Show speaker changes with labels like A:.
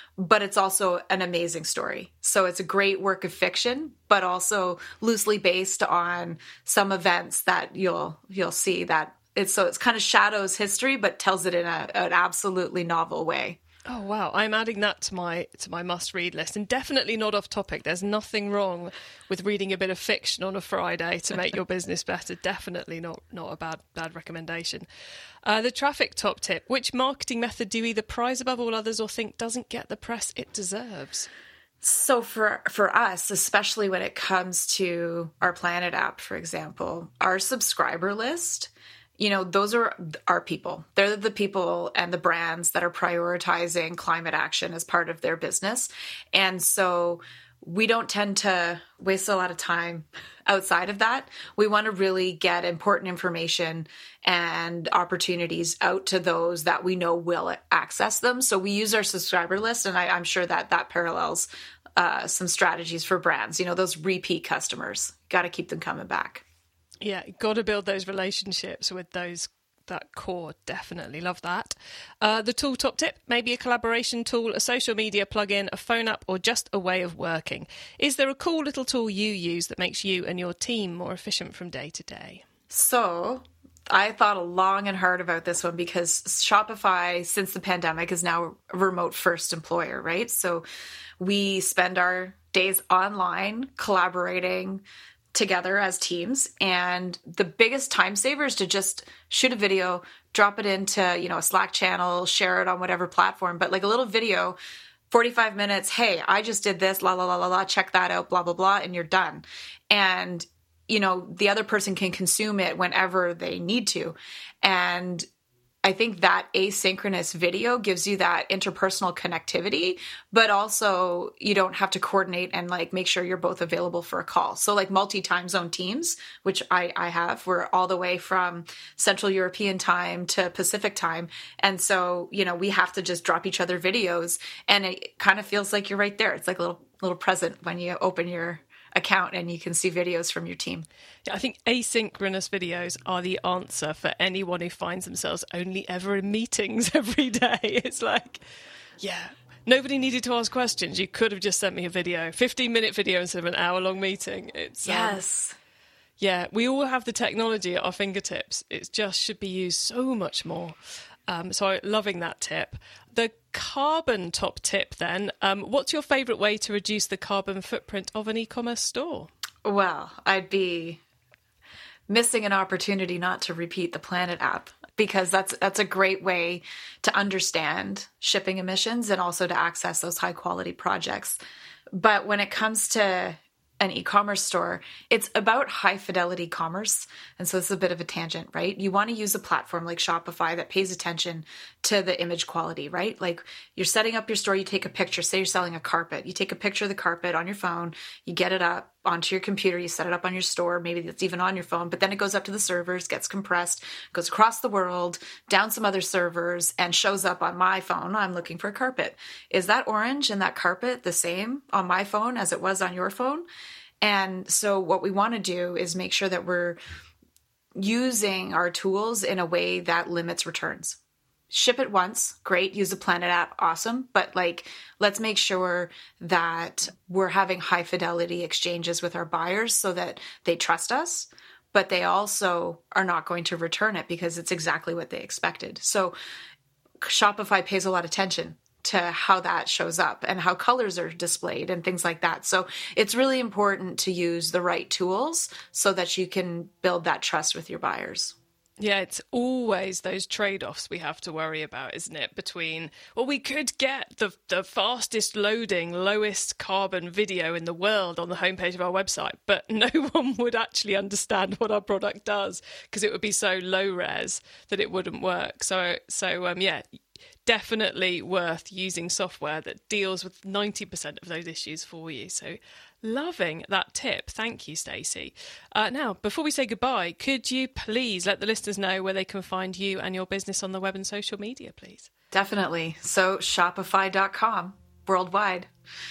A: but it's also an amazing story. So it's a great work of fiction but also loosely based on some events that you'll you'll see that it's so it's kind of shadows history but tells it in a, an absolutely novel way
B: Oh wow, I'm adding that to my to my must read list and definitely not off topic. There's nothing wrong with reading a bit of fiction on a Friday to make your business better. Definitely not not a bad bad recommendation. Uh, the traffic top tip, which marketing method do you either prize above all others or think doesn't get the press it deserves?
A: So for for us, especially when it comes to our Planet app, for example, our subscriber list, you know, those are our people. They're the people and the brands that are prioritizing climate action as part of their business. And so we don't tend to waste a lot of time outside of that. We want to really get important information and opportunities out to those that we know will access them. So we use our subscriber list, and I, am sure that that parallels uh, some strategies for brands. You know, those repeat customers, got to keep them coming back.
B: Yeah, got to build those relationships with those that core. Definitely love that. Uh, the tool top tip maybe a collaboration tool a social media plugin a phone app or just a way of working. Is there a cool little tool you use that makes you and your team more efficient from day to day?
A: So I thought a long and hard about this one because Shopify, since the pandemic, is now a remote first employer, right? So we spend our days online collaborating together as teams. And the biggest time saver is to just shoot a video, drop it into, you know, a Slack channel, share it on whatever platform, but like a little video 45 minutes, hey, I just did this, la, la, la, la, la, check that out, blah, blah, blah, and you're done. And you know the other person can consume it whenever they need to and I think that asynchronous video gives you that interpersonal connectivity, but also you don't have to coordinate and like make sure you're both available for a call. So like multi time zone teams, which I, I have, we're all the way from Central European time to Pacific time. And so, you know, we have to just drop each other videos and it kind of feels like you're right there. It's like a little little present when you open your account and you can see videos from your team.
B: Yeah, I think asynchronous videos are the answer for anyone who finds themselves only ever in meetings every day. It's like, yeah, nobody needed to ask questions. You could have just sent me a video, 15 minute video instead of an hour long meeting. It's
A: um, yes. Um,
B: yeah, we all have the technology at our fingertips. It just should be used so much more. Um, so loving that tip. The carbon top tip then. Um, what's your favourite way to reduce the carbon footprint of an e-commerce store?
A: Well, I'd be missing an opportunity not to repeat the Planet app because that's that's a great way to understand shipping emissions and also to access those high quality projects. But when it comes to an e-commerce store, it's about high fidelity commerce. And so this is a bit of a tangent, right? You want to use a platform like Shopify that pays attention to the image quality, right? Like you're setting up your store, you take a picture, say you're selling a carpet, you take a picture of the carpet on your phone, you get it up onto your computer, you set it up on your store, maybe it's even on your phone, but then it goes up to the servers, gets compressed, goes across the world, down some other servers, and shows up on my phone. I'm looking for a carpet. Is that orange and that carpet the same on my phone as it was on your phone? And so, what we want to do is make sure that we're using our tools in a way that limits returns ship it once great use the planet app awesome but like let's make sure that we're having high fidelity exchanges with our buyers so that they trust us but they also are not going to return it because it's exactly what they expected so shopify pays a lot of attention to how that shows up and how colors are displayed and things like that. So it's really important to use the right tools so that you can build that trust with your buyers.
B: Yeah, it's always those trade offs we have to worry about, isn't it? Between, well, we could get the, the fastest loading, lowest carbon video in the world on the homepage of our website, but no one would actually understand what our product does because it would be so low res that it wouldn't work. So, so um, yeah, definitely worth using software that deals with 90% of those issues for you. So Loving that tip. Thank you, Stacy. Uh, now, before we say goodbye, could you please let the listeners know where they can find you and your business on the web and social media, please?
A: Definitely. So, shopify.com worldwide.